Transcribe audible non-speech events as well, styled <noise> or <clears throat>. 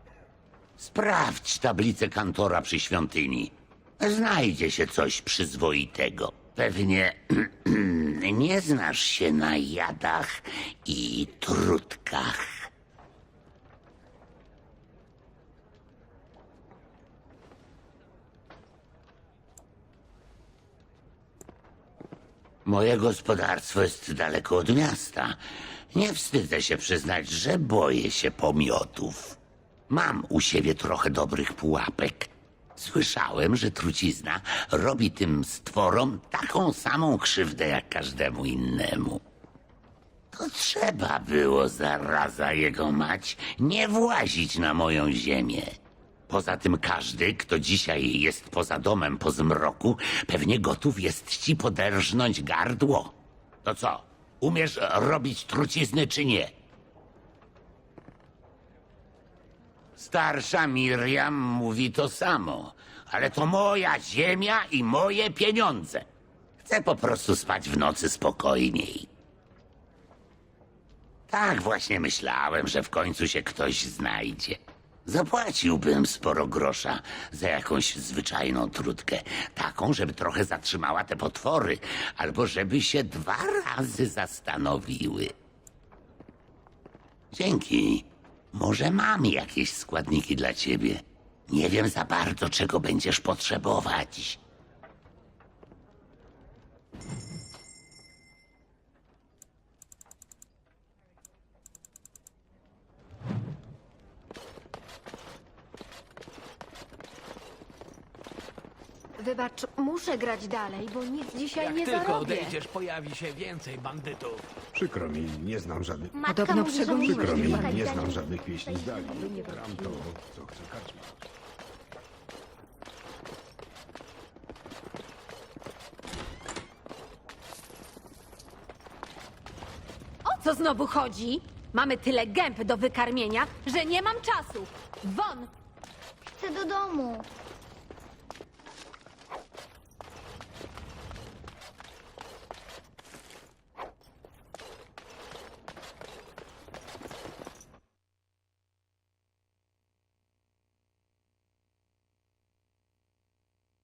Sprawdź tablicę kantora przy świątyni. Znajdzie się coś przyzwoitego. Pewnie <clears throat> nie znasz się na jadach i trutkach. Moje gospodarstwo jest daleko od miasta. Nie wstydzę się przyznać, że boję się pomiotów. Mam u siebie trochę dobrych pułapek. Słyszałem, że trucizna robi tym stworom taką samą krzywdę jak każdemu innemu. To trzeba było, zaraza jego mać, nie włazić na moją ziemię. Poza tym każdy, kto dzisiaj jest poza domem po zmroku, pewnie gotów jest ci poderżnąć gardło. To co, umiesz robić trucizny czy nie? Starsza Miriam mówi to samo, ale to moja ziemia i moje pieniądze. Chcę po prostu spać w nocy spokojniej. Tak właśnie myślałem, że w końcu się ktoś znajdzie. Zapłaciłbym sporo grosza za jakąś zwyczajną trutkę. Taką, żeby trochę zatrzymała te potwory, albo żeby się dwa razy zastanowiły. Dzięki. Może mam jakieś składniki dla ciebie. Nie wiem za bardzo, czego będziesz potrzebować. Wybacz, muszę grać dalej, bo nic dzisiaj Jak nie tylko zarobię. odejdziesz, pojawi się więcej bandytów. Przykro mi, nie znam żadnych... Matka Podobno mówi, że Przykro mi, nie znam żadnych pieśni z dali. Gram to, co chce karczma. O co znowu chodzi? Mamy tyle gęb do wykarmienia, że nie mam czasu. Won! Chcę do domu.